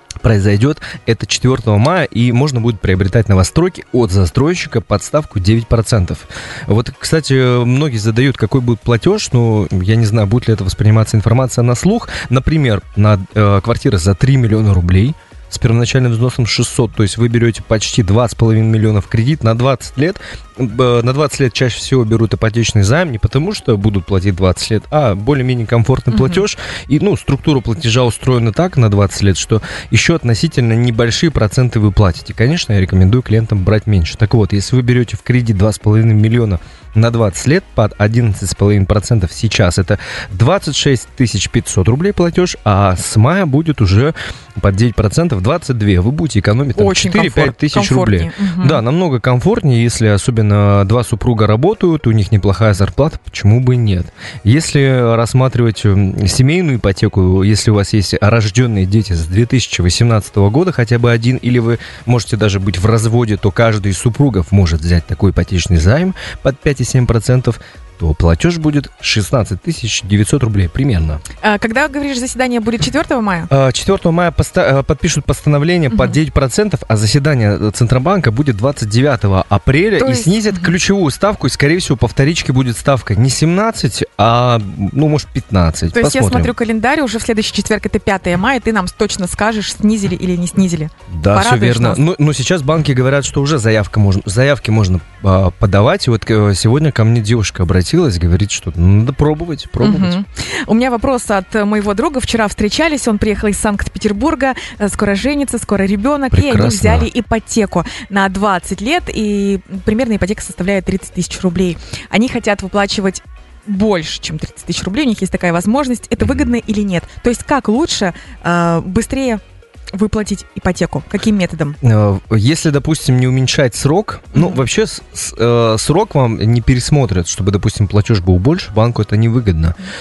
произойдет это 4 мая, и можно будет приобретать новостройки от застройщика под ставку 9%. Вот, кстати, многие задают, какой будет платеж, но я не знаю, будет ли это восприниматься информация на слух. Например, на э, квартира за 3 миллиона рублей с первоначальным взносом 600, то есть вы берете почти 2,5 миллионов кредит на 20 лет. На 20 лет чаще всего берут ипотечный займ не потому, что будут платить 20 лет, а более-менее комфортный платеж. И, ну, структура платежа устроена так на 20 лет, что еще относительно небольшие проценты вы платите. Конечно, я рекомендую клиентам брать меньше. Так вот, если вы берете в кредит 2,5 миллиона на 20 лет под 11,5% сейчас это 26 500 рублей платеж, а с мая будет уже под 9% 22. Вы будете экономить там, 4-5 тысяч рублей. Угу. Да, намного комфортнее, если особенно два супруга работают, у них неплохая зарплата, почему бы нет. Если рассматривать семейную ипотеку, если у вас есть рожденные дети с 2018 года, хотя бы один, или вы можете даже быть в разводе, то каждый из супругов может взять такой ипотечный займ под 5,7%, то платеж будет 16 900 рублей примерно. А когда, говоришь, заседание будет 4 мая? 4 а, мая поста- э, подпишут постановление угу. под 9%, а заседание Центробанка будет 29 апреля то и есть... снизят угу. ключевую ставку, и, скорее всего, по вторичке будет ставка не 17, а, ну, может, 15. То есть я смотрю календарь, уже в следующий четверг, это 5 мая, ты нам точно скажешь, снизили или не снизили. Да, Порадуешь все верно. Но, но сейчас банки говорят, что уже заявка можно, заявки можно а, подавать, и вот э, сегодня ко мне девушка обратилась согласилась, говорит, что надо пробовать, пробовать. Угу. У меня вопрос от моего друга. Вчера встречались, он приехал из Санкт-Петербурга, э, скоро женится, скоро ребенок, Прекрасно. и они взяли ипотеку на 20 лет, и примерно ипотека составляет 30 тысяч рублей. Они хотят выплачивать больше, чем 30 тысяч рублей, у них есть такая возможность. Это выгодно или нет? То есть как лучше, э, быстрее выплатить ипотеку? Каким методом? Э, если, допустим, не уменьшать срок, mm-hmm. ну, вообще с, э, срок вам не пересмотрят, чтобы, допустим, платеж был больше, банку это невыгодно.